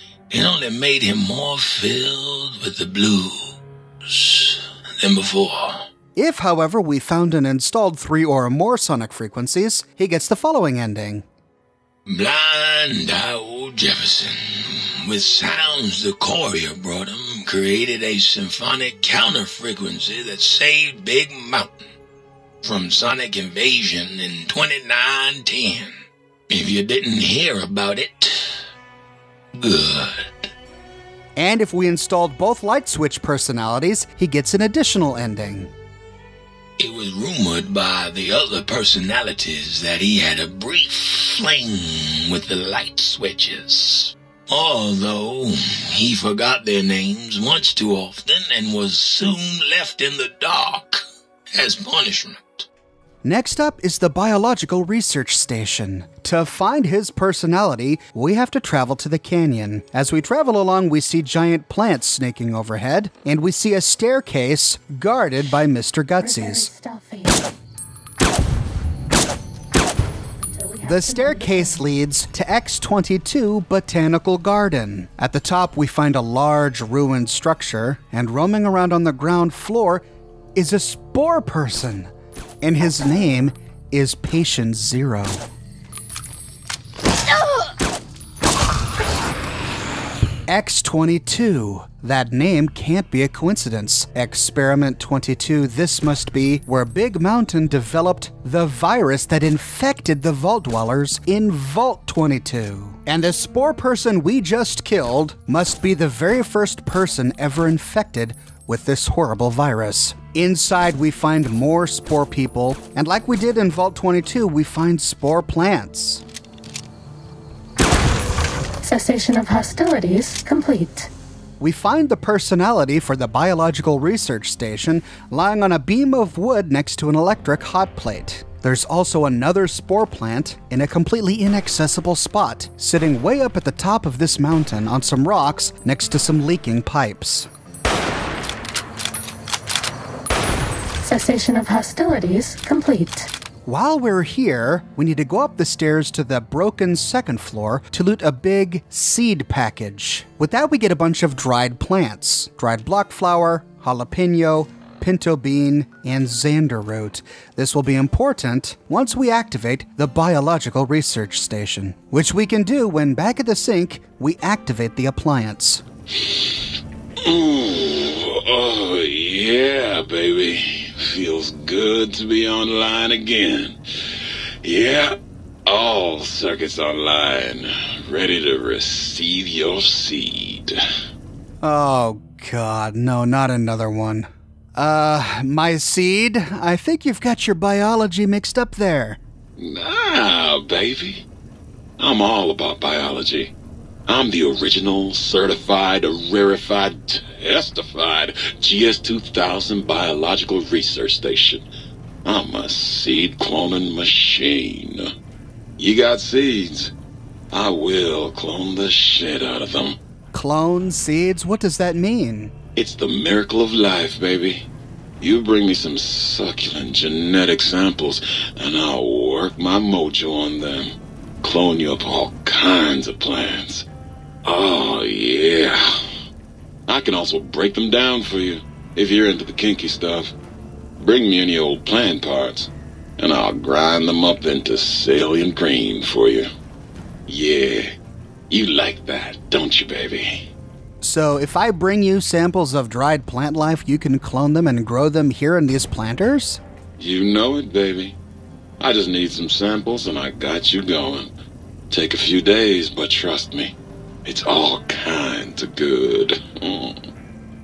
It only made him more filled with the blues than before. If, however, we found and installed three or more sonic frequencies, he gets the following ending. Blind Diode Jefferson, with sounds the courier brought him, created a symphonic counter frequency that saved Big Mountain from sonic invasion in 2910. If you didn't hear about it, good. And if we installed both light switch personalities, he gets an additional ending. It was rumored by the other personalities that he had a brief fling with the light switches. Although he forgot their names much too often and was soon left in the dark as punishment. Next up is the Biological Research Station. To find his personality, we have to travel to the canyon. As we travel along, we see giant plants snaking overhead, and we see a staircase guarded by Mr. Gutsies. The staircase leads to X22 Botanical Garden. At the top, we find a large ruined structure, and roaming around on the ground floor is a spore person and his name is Patient Zero. X22. That name can't be a coincidence. Experiment 22, this must be where Big Mountain developed the virus that infected the Vault Dwellers in Vault 22. And the spore person we just killed must be the very first person ever infected with this horrible virus. Inside, we find more spore people, and like we did in Vault 22, we find spore plants. Cessation of hostilities complete. We find the personality for the biological research station lying on a beam of wood next to an electric hot plate. There's also another spore plant in a completely inaccessible spot, sitting way up at the top of this mountain on some rocks next to some leaking pipes. Cessation of hostilities complete. While we're here, we need to go up the stairs to the broken second floor to loot a big seed package. With that, we get a bunch of dried plants dried Broc flower, jalapeno, pinto bean, and xander root. This will be important once we activate the biological research station, which we can do when back at the sink we activate the appliance. Ooh, oh yeah, baby. Feels good to be online again. Yeah, all circuits online, ready to receive your seed. Oh, God, no, not another one. Uh, my seed? I think you've got your biology mixed up there. Nah, baby. I'm all about biology. I'm the original, certified, rarefied, testified GS2000 Biological Research Station. I'm a seed cloning machine. You got seeds. I will clone the shit out of them. Clone seeds? What does that mean? It's the miracle of life, baby. You bring me some succulent genetic samples, and I'll work my mojo on them. Clone you up all kinds of plants. Oh, yeah. I can also break them down for you, if you're into the kinky stuff. Bring me any old plant parts, and I'll grind them up into salient green for you. Yeah, you like that, don't you, baby? So, if I bring you samples of dried plant life, you can clone them and grow them here in these planters? You know it, baby. I just need some samples and I got you going. Take a few days, but trust me, it's all kinds of good. Mm.